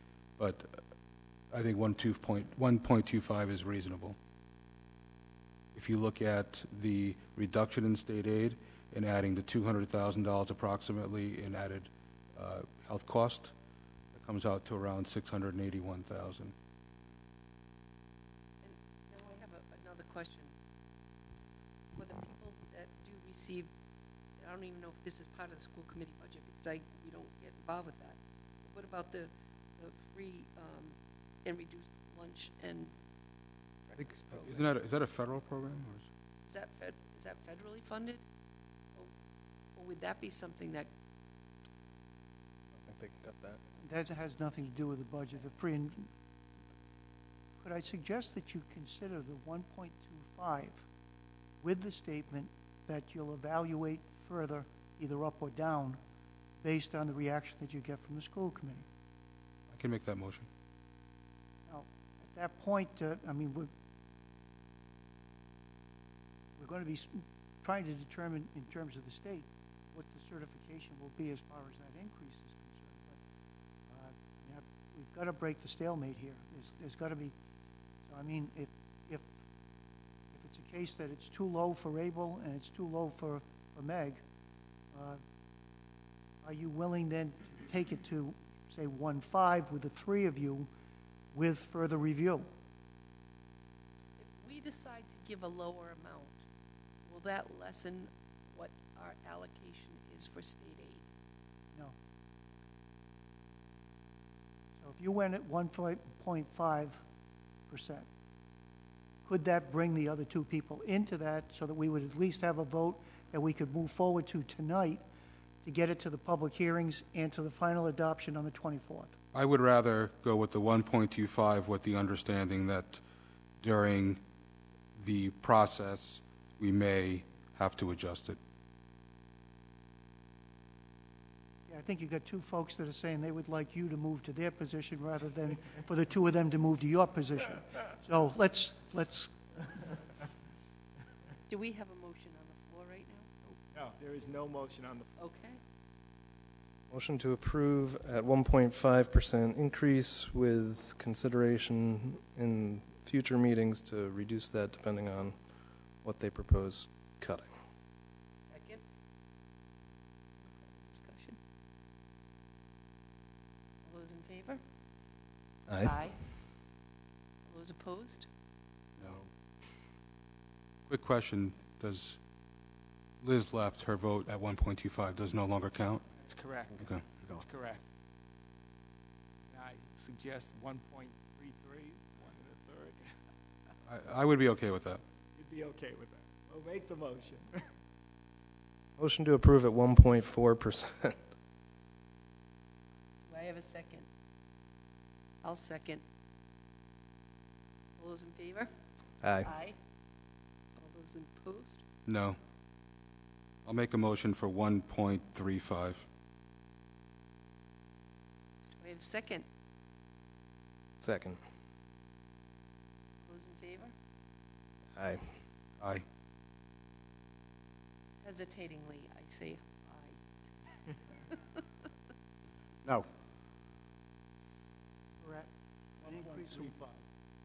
but I think one two point, one point two five is reasonable. If you look at the reduction in state aid and adding the two hundred thousand dollars approximately in added, uh, health cost, it comes out to around six hundred and eighty-one thousand. Now, I have a- another question. For the people that do receive, I don't even know if this is part of the school committee budget, because I, we don't get involved with that. But What about the, the free, um, and reduced lunch and breakfast Isn't program? that, is that a federal program or is? Is that fed, is that federally funded? Or- Or would that be something that, I think they got that. That has nothing to do with the budget, the free and, could I suggest that you consider the one point two five with the statement that you'll evaluate further, either up or down, based on the reaction that you get from the school committee? I can make that motion. At that point, uh, I mean, we're, we're gonna be s- trying to determine, in terms of the state, what the certification will be as far as that increase is concerned, but, uh, you know, we've gotta break the stalemate here, there's, there's gotta be, so I mean, if, if, if it's a case that it's too low for Abel and it's too low for, for Meg, uh, are you willing then to take it to, say, one-five with the three of you, with further review. if we decide to give a lower amount, will that lessen what our allocation is for state aid? No. So if you went at one point five percent, could that bring the other two people into that so that we would at least have a vote that we could move forward to tonight to get it to the public hearings and to the final adoption on the twenty-fourth? I would rather go with the 1.25 with the understanding that during the process, we may have to adjust it. Yeah, I think you've got two folks that are saying they would like you to move to their position rather than for the two of them to move to your position. So let's, let's, Do we have a motion on the floor right now? No, there is no motion on the Okay. Motion to approve at 1.5% increase with consideration in future meetings to reduce that depending on what they propose cutting. Second. Discussion. All those in favor? All those opposed? No. Quick question, does, Liz left, her vote at 1.25 does no longer count? That's correct. Okay. That's correct. And I suggest one point three three, one and a third. I, I would be okay with that. You'd be okay with that. Well, make the motion. Motion to approve at 1.4%. Do I have a second? I'll second. All those in favor? Aye. All those opposed? No. I'll make a motion for 1.35. Do I have a second? Second. All Those in favor? Aye. Aye. Hesitatingly, I say aye. No. we're at an increase of